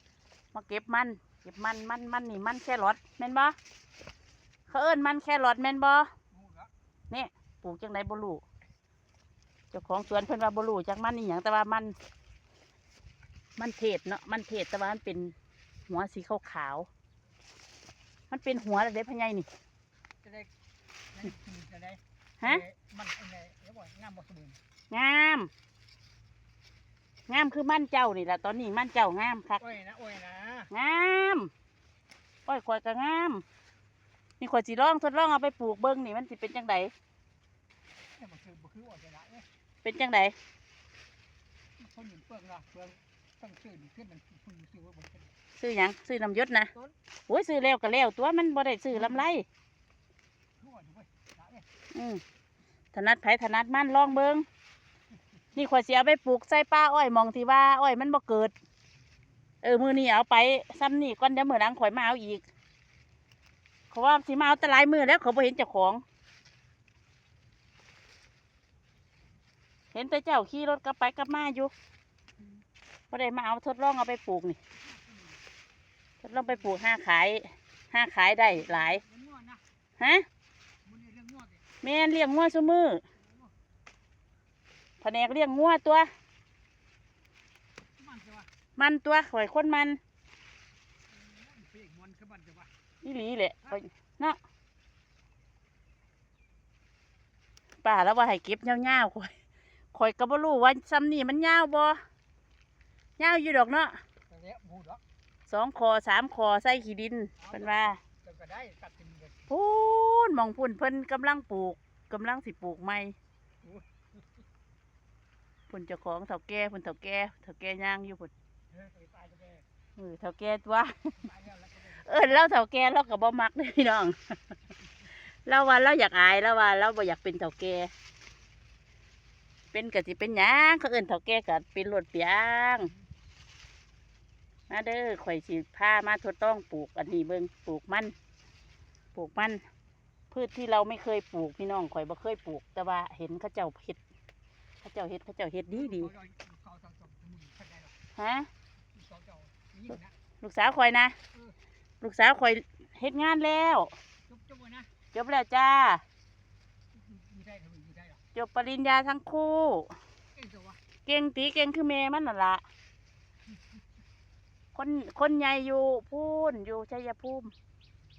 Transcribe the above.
มาเก็บมัน เก็บมันมันมันนี่มันแครอทแม่นบ่เขาเอิ้นมันแครอทแม่นบ่เนี่ยปลูกจังไดบ่รู้เจ้าของสวนเพิ่นว่าบ่รู้จักมันนี่หยังแต่ว่ามัน มันเทศเนาะมันเทศแต่ว่ามันเป็นหัวสีขาวๆมันเป็นหัวอะไรพะไยนี่จะได้นั่นคือจะได้ฮะมันอะไรแล้วบ่งามบ่สมบูรณ์ งามงามคือมันเจ้านี่แหละตอนนี้มันเจ้างามคักโอ้ยนะโอ้ยนะงามอ้อยข่อยก็งามนี่ข่อยสิลองทดลองเอาไปปลูกเบิ้งนี่มันสิเป็นจังไดเนี่ยบ่คือบ่คือว่าจะละเอ้ยเป็นจังไดคนหนึ่งเปลืองละเปลืองต้องชื่อนี่ขึ้นมันคุณชื่อว่าบ่เป็นซื้อหยังซื้อน้ำยศนะต้นโอ้ยซื้อแล้วก็แล้วตัวมันบ่ได้ซื้อลำไรคือว่าอยู่เว้ยละเอ้ยอืมถนัดไผถนัดมันลองเบิ้ง นี่ข่อยสิเอาไปปลูกใส่ป้าอ้อยมองที่ว่าอ้อยมันบ่เกิด เออมือนี้เอาไปซ้ำนี่ก่อนเดี๋ยวมือหลังข่อยมาเอาอีกเขาว่าสิมาเอาแตหลายมือแล้วเขาบ่เห็นเจ้าของ เห็นแต่เจ้าขี่รถกลับไปกลับมาอยู่บ่ได้มาเอาทดลองเอาไปปลูกนี่ทดลองไปปลูกห้าขายห้าขายได้หลายเรื่องงวดนะฮะมันนี่เรื่องงวดดิแม่นเลี้ยงงัวซุมือ แผนกเลี้ยงงัวตัว มันจะว่ามันตัวข่อยคนมันเปีกมันคือมันจะว่านี่หลีแหละข่อยเนาะป่าแล้วว่าให้เก็บยาวๆข่อยข่อยก็บ่รู้ว่าซ้ำนี่มันยาวบ่ยาวอยู่ดอกเนาะแต่แล้วบูดอกสองคอสามคอใส่ขี้ดินเป็นว่าเดี๋ยวก็ได้ตัดกินเลยพูนหมองพุ่นเพิ่นกำลังปลูกกำลังสิปลูกใหม่ พุ่นเจ้าของเฒ่าแก่พุ่นเฒ่าแก่เฒ่าแก่ย่างอยู่พุ่นเออไปตายก็ได้เออเฒ่าแก่ตัวตายแล้วแล้วก็ได้เออเราเฒ่าแก่เราก็บ่มักเด้อพี่น้องเราว่าเราอยากอายเราว่าเราบ่อยากเป็นเฒ่าแก่เป็นก็สิเป็นหยังเขาเอิ้นเฒ่าแก่ก็เป็นรถเปียงมาเด้อข่อยสิพามาทดลองปลูกอันนี้เบิ่งปลูกมันปลูกมันพืชที่เราไม่เคยปลูกพี่น้องข่อยบ่เคยปลูก แต่ว่าเห็นเขาเจ้าเฮ็ด เขาเจ้าเฮ็ดเขาเจ้าเฮ็ดดีดีเขาเขาเขาเขามึงเข้าใจหรอฮะเขาเจ้ายิ่งนะ ลูกสาวข่อยนะเออลูกสาวข่อยเฮ็ดงานแล้วจุ๊บจุ๊บนะจบแล้วจ้ามีได้หรือมีได้หรอจบปริญญาทั้งคู่เอ้ยตัววะเก่งตีเก่งคือแม่มันนั่นละคนคนใหญ่อยู่พูนอยู่ชัยภูมิ